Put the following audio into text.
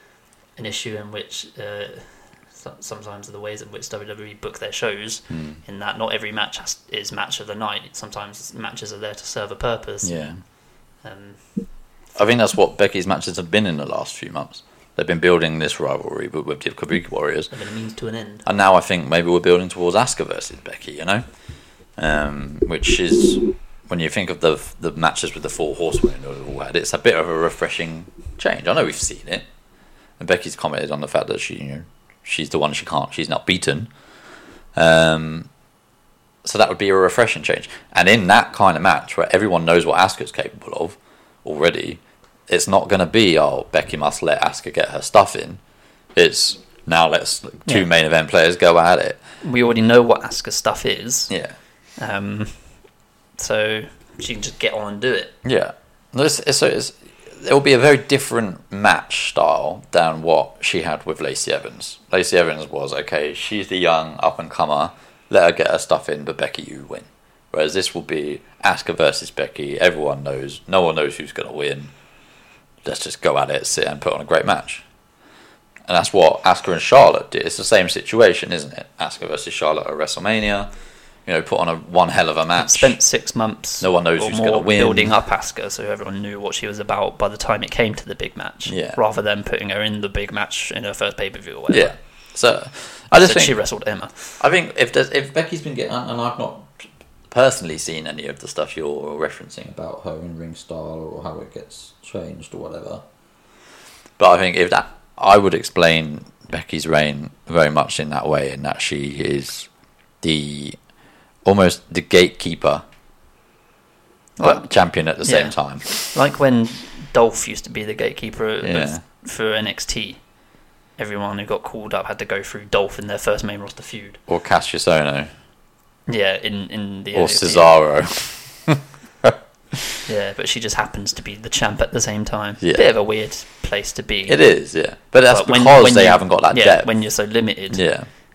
an issue in which uh, so- sometimes the ways in which WWE book their shows, in that not every match has, is match of the night. Sometimes matches are there to serve a purpose. Yeah. Um, I think that's what Becky's matches have been in the last few months. They've been building this rivalry with, with the Kabuki Warriors, I mean, it means to an end. and now I think maybe we're building towards Asuka versus Becky. You know, um, which is when you think of the the matches with the four horsewomen that we've all had, it's a bit of a refreshing change. I know we've seen it, and Becky's commented on the fact that she you know she's the one she can't she's not beaten. Um, so that would be a refreshing change. And in that kind of match where everyone knows what Asuka's capable of already, it's not going to be, oh, Becky must let Asuka get her stuff in. It's now let's two Yeah. main event players go at it. We already know what Asuka stuff is. Yeah. Um, so she can just get on and do it. Yeah. No, it's, it's, so it's, it'll be a very different match style than what she had with Lacey Evans. Lacey Evans was, okay, she's the young up and comer, let her get her stuff in, but Becky, you win. Whereas this will be Asuka versus Becky, everyone knows, no one knows who's going to win. Let's just go at it, sit and put on a great match. And that's what Asuka and Charlotte did. It's the same situation, isn't it? Asuka versus Charlotte at WrestleMania, you know, put on a one hell of a match. Spent six months. No one knows or who's more gonna win. Building up Asuka, so everyone knew what she was about by the time it came to the big match. Yeah. Rather than putting her in the big match in her first pay per view or whatever. Yeah. So I So just think she wrestled Emma. I think if there's, if Becky's been getting, and I've not personally seen any of the stuff you're referencing about her in ring style or how it gets changed or whatever. But I think if that, I would explain Becky's reign very much in that way, in that she is the almost the gatekeeper, but Well, champion at the yeah. same time. Like when Dolph used to be the gatekeeper of- Yeah. for NXT. Everyone who got called up had to go through Dolph in their first main roster feud. Or Cassius Ohno, Yeah, in in the or NXT. Cesaro. Yeah, but she just happens to be the champ at the same time. Yeah. Bit of a weird place to be. It is, yeah. But that's But when- because when they you- haven't got that yeah, depth. When you're so limited yeah.